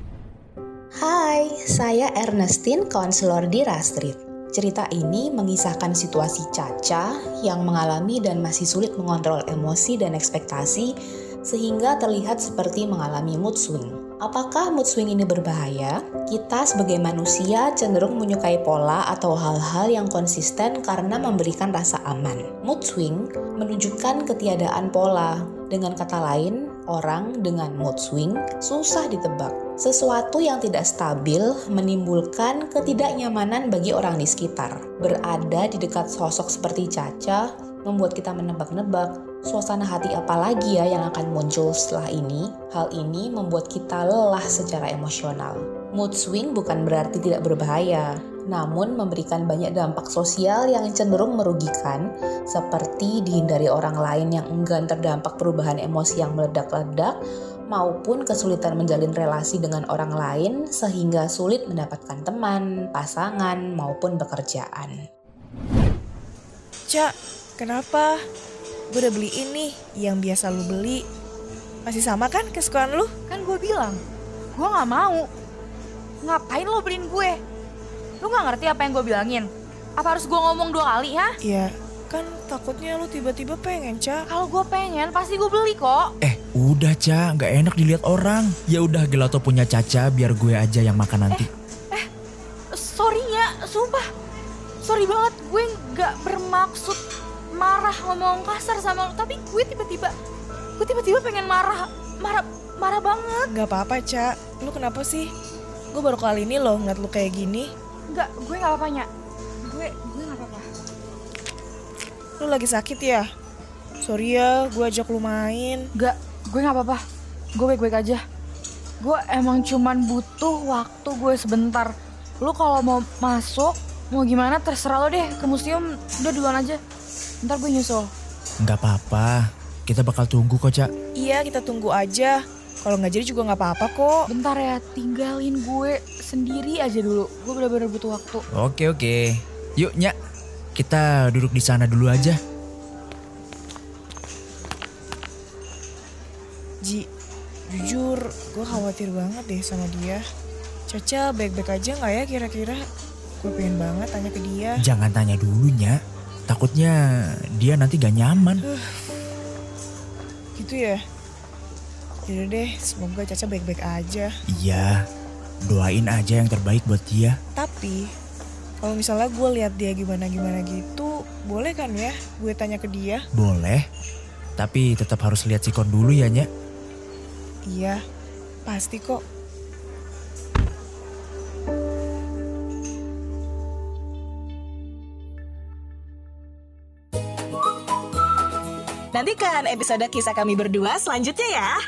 Hai, saya Ernestine, konselor di Rastrit. Cerita ini mengisahkan situasi Caca yang mengalami dan masih sulit mengontrol emosi dan ekspektasi sehingga terlihat seperti mengalami mood swing. Apakah mood swing ini berbahaya? Kita sebagai manusia cenderung menyukai pola atau hal-hal yang konsisten karena memberikan rasa aman. Mood swing menunjukkan ketiadaan pola. Dengan kata lain, orang dengan mood swing susah ditebak. Sesuatu yang tidak stabil menimbulkan ketidaknyamanan bagi orang di sekitar. Berada di dekat sosok seperti Caca membuat kita menebak-nebak suasana hati apa lagi ya yang akan muncul setelah ini. Hal ini membuat kita lelah secara emosional. Mood swing bukan berarti tidak berbahaya, namun memberikan banyak dampak sosial yang cenderung merugikan, seperti dihindari orang lain yang enggan terdampak perubahan emosi yang meledak-ledak, maupun kesulitan menjalin relasi dengan orang lain sehingga sulit mendapatkan teman, pasangan, maupun pekerjaan. Cak, kenapa? Gue udah beli ini yang biasa lu beli. Masih sama kan kesukaan lu? Kan gue bilang, gue nggak mau. Ngapain lo beliin gue? Lu nggak ngerti apa yang gue bilangin? Apa harus gue ngomong dua kali ya? Ya, kan takutnya lu tiba-tiba pengen, Cak. Kalau gue pengen, pasti gue beli kok. Eh, udah Ca, nggak enak dilihat orang. Ya udah Gelato punya Caca, biar gue aja yang makan nanti. Sorry ya, sumpah. Sorry banget, gue nggak bermaksud marah ngomong kasar sama lo. Tapi gue tiba-tiba, gue tiba-tiba pengen marah, marah, marah banget. Gak apa-apa, Cak. Lu kenapa sih? Gue baru kali ini loh ngeliat lu kayak gini. Nggak, gue nggak apa-apa Nya. Gue, gue nggak apa-apa. Lu lagi sakit ya? Sorry ya, gue ajak lu main. Nggak, gue nggak apa-apa. Gue baik-baik aja. Gue emang cuman butuh waktu gue sebentar. Lu kalau mau masuk, mau gimana terserah lo deh ke museum. Udah duluan aja. Ntar gue nyusul. Nggak apa-apa, kita bakal tunggu kok Ca. Iya, kita tunggu aja. Kalau nggak jadi juga nggak apa-apa kok. Bentar ya, tinggalin gue sendiri aja dulu. Gue bener-bener butuh waktu. Oke oke, yuk Nya, kita duduk di sana dulu aja. Ji, jujur gue khawatir banget deh sama dia. Caca baik-baik aja nggak ya kira-kira? Gue pengen banget tanya ke dia. Jangan tanya dulu Nya, takutnya dia nanti gak nyaman. Gitu ya? Yaudah deh, semoga Caca baik-baik aja. Iya, doain aja yang terbaik buat dia. Tapi, kalau misalnya gue lihat dia gimana-gimana gitu, boleh kan ya gue tanya ke dia? Boleh, tapi tetap harus lihat sikon dulu ya Nya. Iya, pasti kok. Nantikan episode kisah kami berdua selanjutnya ya.